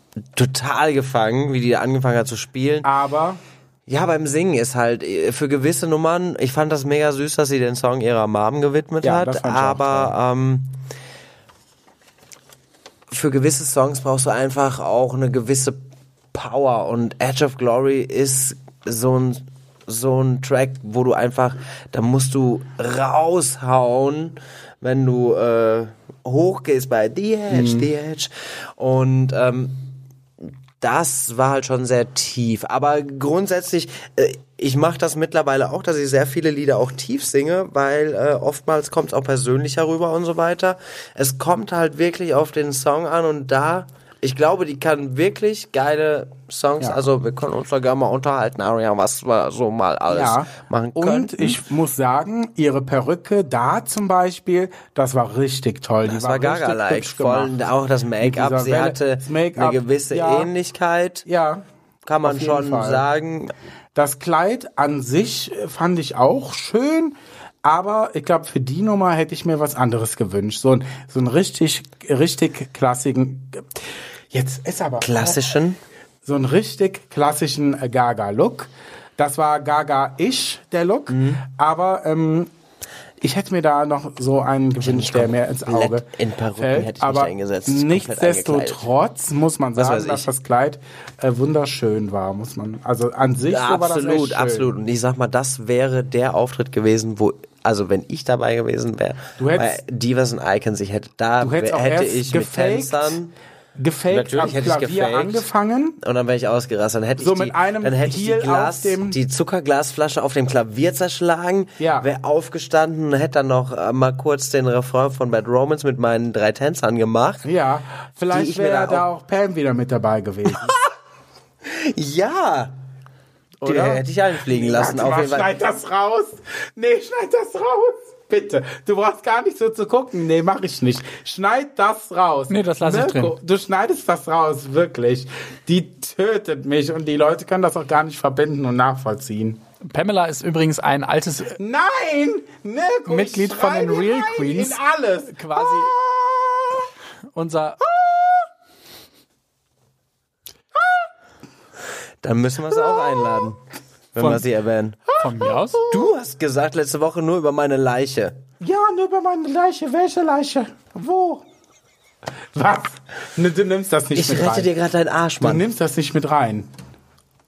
total gefangen, wie die da angefangen hat zu spielen. Aber Ja, beim Singen ist halt äh, für gewisse Nummern, ich fand das mega süß, dass sie den Song ihrer Mom gewidmet Ja, das hat, fand ich auch aber ähm, für gewisse Songs brauchst du einfach auch eine gewisse Power und Edge of Glory ist so ein so ein Track, wo du einfach, da musst du raushauen, wenn du äh, hochgehst bei The Mhm. Edge, The Edge und ähm, das war halt schon sehr tief. Aber grundsätzlich, äh, ich mache das mittlerweile auch, dass ich sehr viele Lieder auch tief singe, weil äh, oftmals kommt es auch persönlicher rüber und so weiter. Es kommt halt wirklich auf den Song an und da, ich glaube, die kann wirklich geile Songs, Ja. also wir können uns da gerne mal unterhalten, Aria, was wir so mal alles ja, machen können. Hm? und ich muss sagen, ihre Perücke da zum Beispiel, das war richtig toll. das die war war richtig Gaga-like, hübsch voll gemacht. und auch das Make-up, dieser sie Welle- hatte das Make-up, eine gewisse ja. Ähnlichkeit, Ja, kann man auf jeden schon Fall. sagen. Das Kleid an sich äh, fand ich auch schön, aber ich glaube, für die Nummer hätte ich mir was anderes gewünscht. So ein, so ein richtig, richtig klassischen, jetzt ist aber Klassischen. so einen richtig klassischen äh, Gaga-Look. Das war Gaga-ish, der Look, Mhm. aber ähm, ich hätte mir da noch so einen gewünscht, der mir ins komplett Auge in Perücken fällt. hätte ich mich aber eingesetzt, komplett Nichtsdestotrotz muss man Was sagen, weiß dass ich. das Kleid äh, wunderschön war, muss man. Also an sich Ja, so war das echt absolut, schön. absolut. Und ich sag mal, das wäre der Auftritt gewesen, wo, also wenn ich dabei gewesen wäre, Du hättest- weil Divas und Icons, ich hätte, da Du hättest wär- auch hätte erst ich gefaked. mit Tänzern gefaked Natürlich am hätte ich Klavier gefaked. angefangen. und dann wäre ich ausgerastet. Dann hätte So ich die, mit einem dann hätte ich die, Heel Glas, auf dem- die Zuckerglasflasche auf dem Klavier zerschlagen, Ja. wäre aufgestanden und hätte dann noch äh, mal kurz den Refrain von Bad Romans mit meinen drei Tänzern gemacht. Ja, Die ich vielleicht mir wäre da da auch Pam wieder mit dabei gewesen. Ja! Die Oder? hätte ich einfliegen lassen, Warte auf mal, jeden Fall. Schneid das raus. Nee, schneid das raus. Bitte. Du brauchst gar nicht so zu gucken. Nee, mach ich nicht. Schneid das raus. Nee, das lass ich Mirko, Du schneidest das raus, wirklich. Die tötet mich und die Leute können das auch gar nicht verbinden und nachvollziehen. Pamela ist übrigens ein altes Nein! Mirko, ich Mitglied von schrei den dir Real rein Queens. In alles. Quasi- Ah. unser Dann müssen wir sie auch einladen, wenn Von- wir sie erwähnen. von mir aus. Du hast gesagt letzte Woche nur über meine Leiche. Ja, nur über meine Leiche. Welche Leiche? Wo? Was? Ne, Du nimmst das nicht Ich mit rette rein. dir gerade deinen Arsch, du Mann. nimmst das nicht mit rein.